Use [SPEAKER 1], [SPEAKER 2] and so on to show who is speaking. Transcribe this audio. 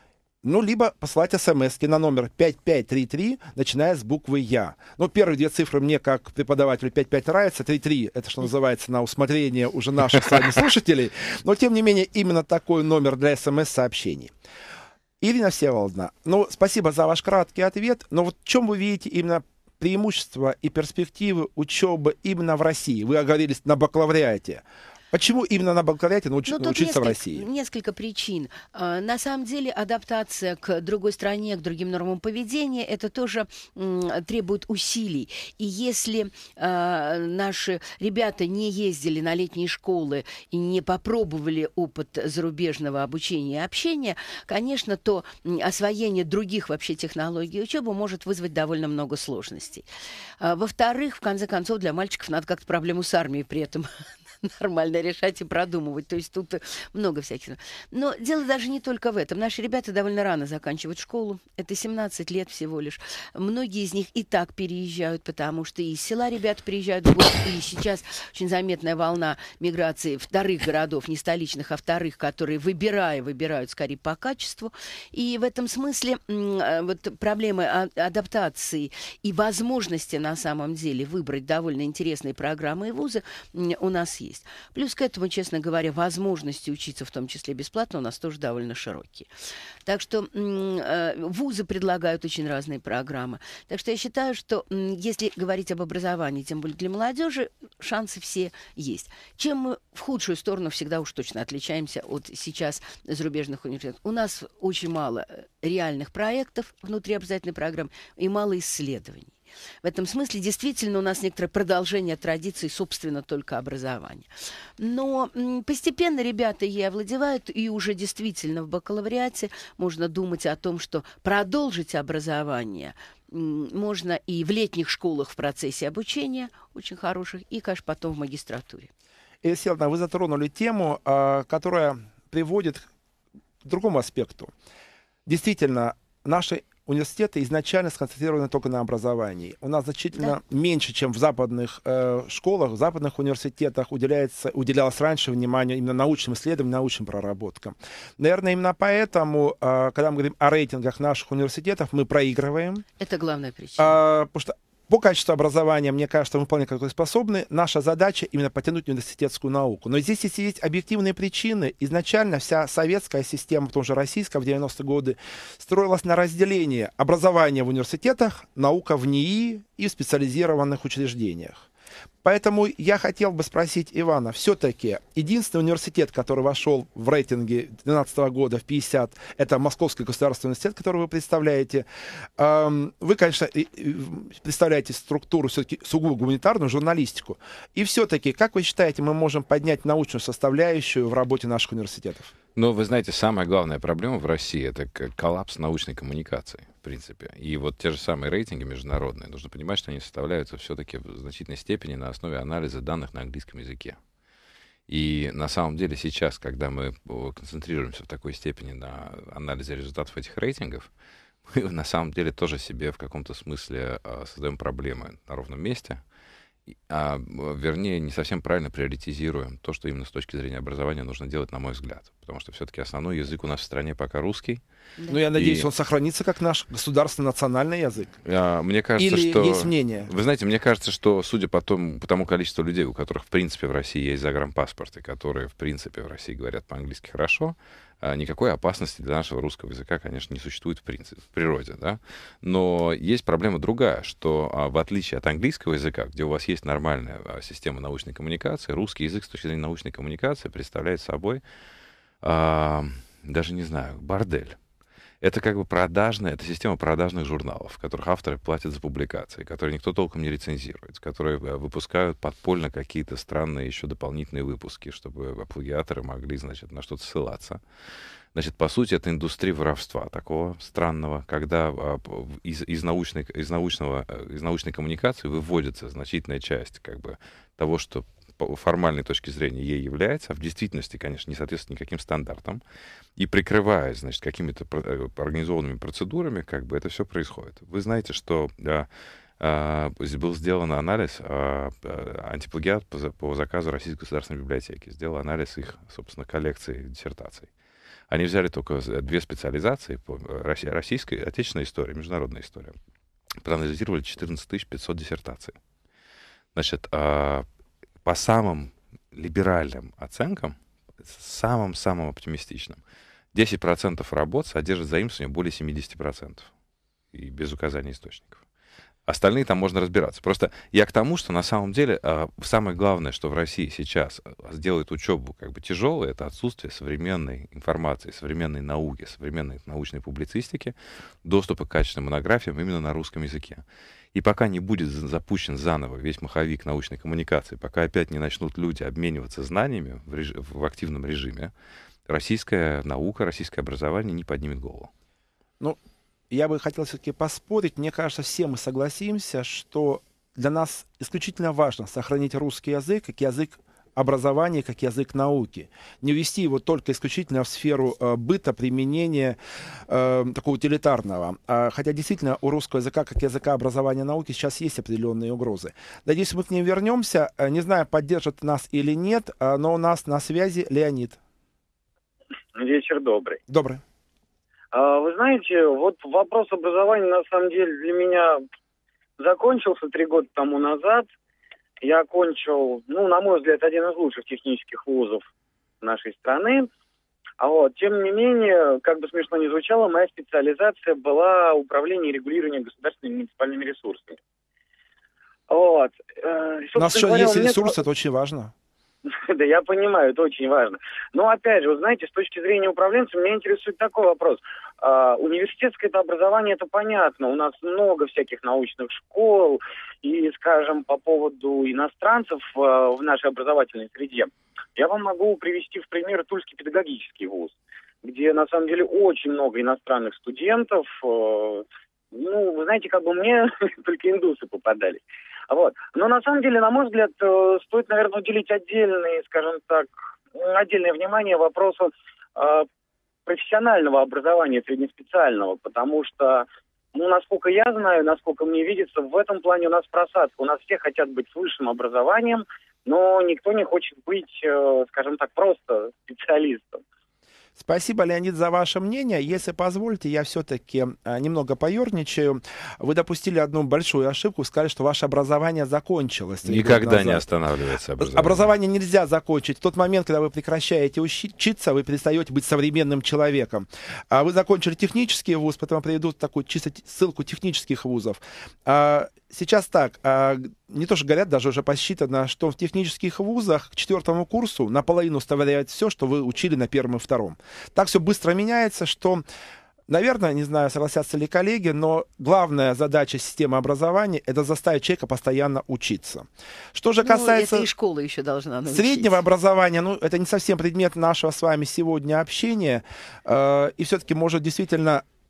[SPEAKER 1] ну, либо посылать смс на номер 5533, начиная с буквы «Я». Ну, первые две цифры мне, как преподавателю, 55 нравятся. 33 — это, что называется, на усмотрение уже наших с вами слушателей. Но, тем не менее, именно такой номер для смс-сообщений. Ирина Всеволодовна, ну, спасибо за ваш краткий ответ. Но вот в чем вы видите именно преимущества и перспективы учебы именно в России? Вы оговорились на бакалавриате. Почему именно на бакалавриате науч... ну, научиться в России?
[SPEAKER 2] Несколько причин. А, на самом деле адаптация к другой стране, к другим нормам поведения, это тоже требует усилий. И если а, наши ребята не ездили на летние школы и не попробовали опыт зарубежного обучения и общения, конечно, то освоение других вообще технологий учебы может вызвать довольно много сложностей. А, во-вторых, в конце концов, для мальчиков надо как-то проблему с армией при этом нормально решать и продумывать. То есть тут много всяких. Но дело даже не только в этом. Наши ребята довольно рано заканчивают школу. Это 17 лет всего лишь. Многие из них и так переезжают, потому что из села ребята приезжают в город. И сейчас очень заметная волна миграции вторых городов, не столичных, а вторых, которые, выбирая, выбирают скорее по качеству. И в этом смысле э, вот проблемы адаптации и возможности на самом деле выбрать довольно интересные программы и вузы у нас есть есть. Плюс к этому, честно говоря, возможности учиться, в том числе бесплатно, у нас тоже довольно широкие. Так что э, вузы предлагают очень разные программы. Так что я считаю, что если говорить об образовании, тем более для молодежи, шансы все есть. Чем мы в худшую сторону всегда уж точно отличаемся от сейчас зарубежных университетов? У нас очень мало э, реальных проектов внутри обязательной программы и мало исследований. В этом смысле действительно у нас некоторое продолжение традиций, собственно, только образования. Но постепенно ребята ей овладевают, и уже действительно в бакалавриате можно думать о том, что продолжить образование можно и в летних школах в процессе обучения, очень хороших, и, конечно, потом в магистратуре.
[SPEAKER 1] Селна, вы затронули тему, а, которая приводит к другому аспекту. Действительно, наши университеты изначально сконцентрированы только на образовании. У нас значительно да. меньше, чем в западных э, школах, в западных университетах уделяется, уделялось раньше внимание именно научным исследованиям, научным проработкам. Наверное, именно поэтому, э, когда мы говорим о рейтингах наших университетов, мы проигрываем.
[SPEAKER 2] Это главная причина.
[SPEAKER 1] Э, потому что по качеству образования, мне кажется, мы вполне как способны. Наша задача именно потянуть университетскую науку. Но здесь если есть объективные причины. Изначально вся советская система, в том же российская, в 90-е годы, строилась на разделении образования в университетах, наука в НИИ и в специализированных учреждениях. Поэтому я хотел бы спросить Ивана, все-таки единственный университет, который вошел в рейтинге 2012 года в 50, это Московский государственный университет, который вы представляете. Вы, конечно, представляете структуру все-таки сугубо гуманитарную, журналистику. И все-таки, как вы считаете, мы можем поднять научную составляющую в работе наших университетов?
[SPEAKER 3] Но вы знаете, самая главная проблема в России — это коллапс научной коммуникации, в принципе. И вот те же самые рейтинги международные, нужно понимать, что они составляются все-таки в значительной степени на основе анализа данных на английском языке. И на самом деле сейчас, когда мы концентрируемся в такой степени на анализе результатов этих рейтингов, мы на самом деле тоже себе в каком-то смысле а, создаем проблемы на ровном месте — а, вернее, не совсем правильно приоритизируем то, что именно с точки зрения образования нужно делать, на мой взгляд. Потому что все-таки основной язык у нас в стране пока русский.
[SPEAKER 1] Да. Ну, я надеюсь, и... он сохранится как наш государственный национальный язык.
[SPEAKER 3] А, мне кажется,
[SPEAKER 1] Или
[SPEAKER 3] что...
[SPEAKER 1] есть мнение?
[SPEAKER 3] Вы знаете, мне кажется, что, судя по, тому, по тому количеству людей, у которых, в принципе, в России есть загранпаспорты, которые, в принципе, в России говорят по-английски хорошо, никакой опасности для нашего русского языка, конечно, не существует в принципе, в природе, да. Но есть проблема другая, что а, в отличие от английского языка, где у вас есть нормальная а, система научной коммуникации, русский язык с точки зрения научной коммуникации представляет собой, даже не знаю, бордель это как бы продажная, это система продажных журналов, в которых авторы платят за публикации, которые никто толком не рецензирует, которые э, выпускают подпольно какие-то странные еще дополнительные выпуски, чтобы плагиаторы могли, значит, на что-то ссылаться. Значит, по сути, это индустрия воровства такого странного, когда а, из, из, научной, из, научного, э, из научной коммуникации выводится значительная часть как бы, того, что формальной точки зрения ей является, а в действительности, конечно, не соответствует никаким стандартам. И прикрываясь, значит, какими-то э, организованными процедурами, как бы это все происходит. Вы знаете, что а, был сделан анализ а, а, антиплагиат по, заказу Российской государственной библиотеки. Сделал анализ их, собственно, коллекции диссертаций. Они взяли только две специализации по э, российской, отечественной истории, международной истории. Проанализировали 14 500 диссертаций. Значит, по самым либеральным оценкам, самым-самым оптимистичным, 10% работ содержат заимствование более 70%. И без указания источников. Остальные там можно разбираться. Просто я к тому, что на самом деле э, самое главное, что в России сейчас сделает учебу как бы тяжелой, это отсутствие современной информации, современной науки, современной научной публицистики, доступа к качественным монографиям именно на русском языке. И пока не будет запущен заново весь маховик научной коммуникации, пока опять не начнут люди обмениваться знаниями в, реж... в активном режиме, российская наука, российское образование не поднимет голову.
[SPEAKER 1] Ну, я бы хотел все-таки поспорить. Мне кажется, все мы согласимся, что для нас исключительно важно сохранить русский язык как язык образование как язык науки. Не ввести его только исключительно в сферу э, быта, применения э, такого утилитарного. А, хотя действительно у русского языка как языка образования науки сейчас есть определенные угрозы. Надеюсь, мы к ним вернемся. Э, не знаю, поддержит нас или нет, э, но у нас на связи Леонид.
[SPEAKER 4] Вечер добрый.
[SPEAKER 1] Добрый.
[SPEAKER 4] А, вы знаете, вот вопрос образования на самом деле для меня закончился три года тому назад – я окончил, ну, на мой взгляд, один из лучших технических вузов нашей страны. А вот, тем не менее, как бы смешно ни звучало, моя специализация была управление и регулирование государственными муниципальными ресурсами.
[SPEAKER 1] Вот. Э, у нас еще есть ресурсы, это очень важно.
[SPEAKER 4] Да, я понимаю, это очень важно. Но опять же, вы знаете, с точки зрения управленца, меня интересует такой вопрос. а, университетское это образование, это понятно. У нас много всяких научных школ. И, скажем, по поводу иностранцев а, в нашей образовательной среде, я вам могу привести в пример Тульский педагогический вуз, где на самом деле очень много иностранных студентов. А, ну, вы знаете, как бы мне только индусы попадались. Вот. Но на самом деле, на мой взгляд, э, стоит, наверное, уделить отдельный, скажем так, отдельное внимание вопросу э, профессионального образования среднеспециального, потому что, ну, насколько я знаю, насколько мне видится, в этом плане у нас просадка. У нас все хотят быть с высшим образованием, но никто не хочет быть, э, скажем так, просто специалистом.
[SPEAKER 1] Спасибо, Леонид, за ваше мнение. Если позволите, я все-таки а, немного поерничаю. Вы допустили одну большую ошибку, сказали, что ваше образование закончилось.
[SPEAKER 3] Никогда не останавливается
[SPEAKER 1] образование. Образование нельзя закончить. В тот момент, когда вы прекращаете учиться, вы перестаете быть современным человеком. А вы закончили технический вуз, потом приведу такую чисто ссылку технических вузов. Сейчас так, а, не то что говорят, даже уже посчитано, что в технических вузах к четвертому курсу наполовину вставляют все, что вы учили на первом и втором. Так все быстро меняется, что Наверное, не знаю, согласятся ли коллеги, но главная задача системы образования – это заставить человека постоянно учиться. Что же касается...
[SPEAKER 2] Ну, это и школа еще должна научить.
[SPEAKER 1] Среднего образования, ну, это не совсем предмет нашего с вами сегодня общения, э, и все-таки может действительно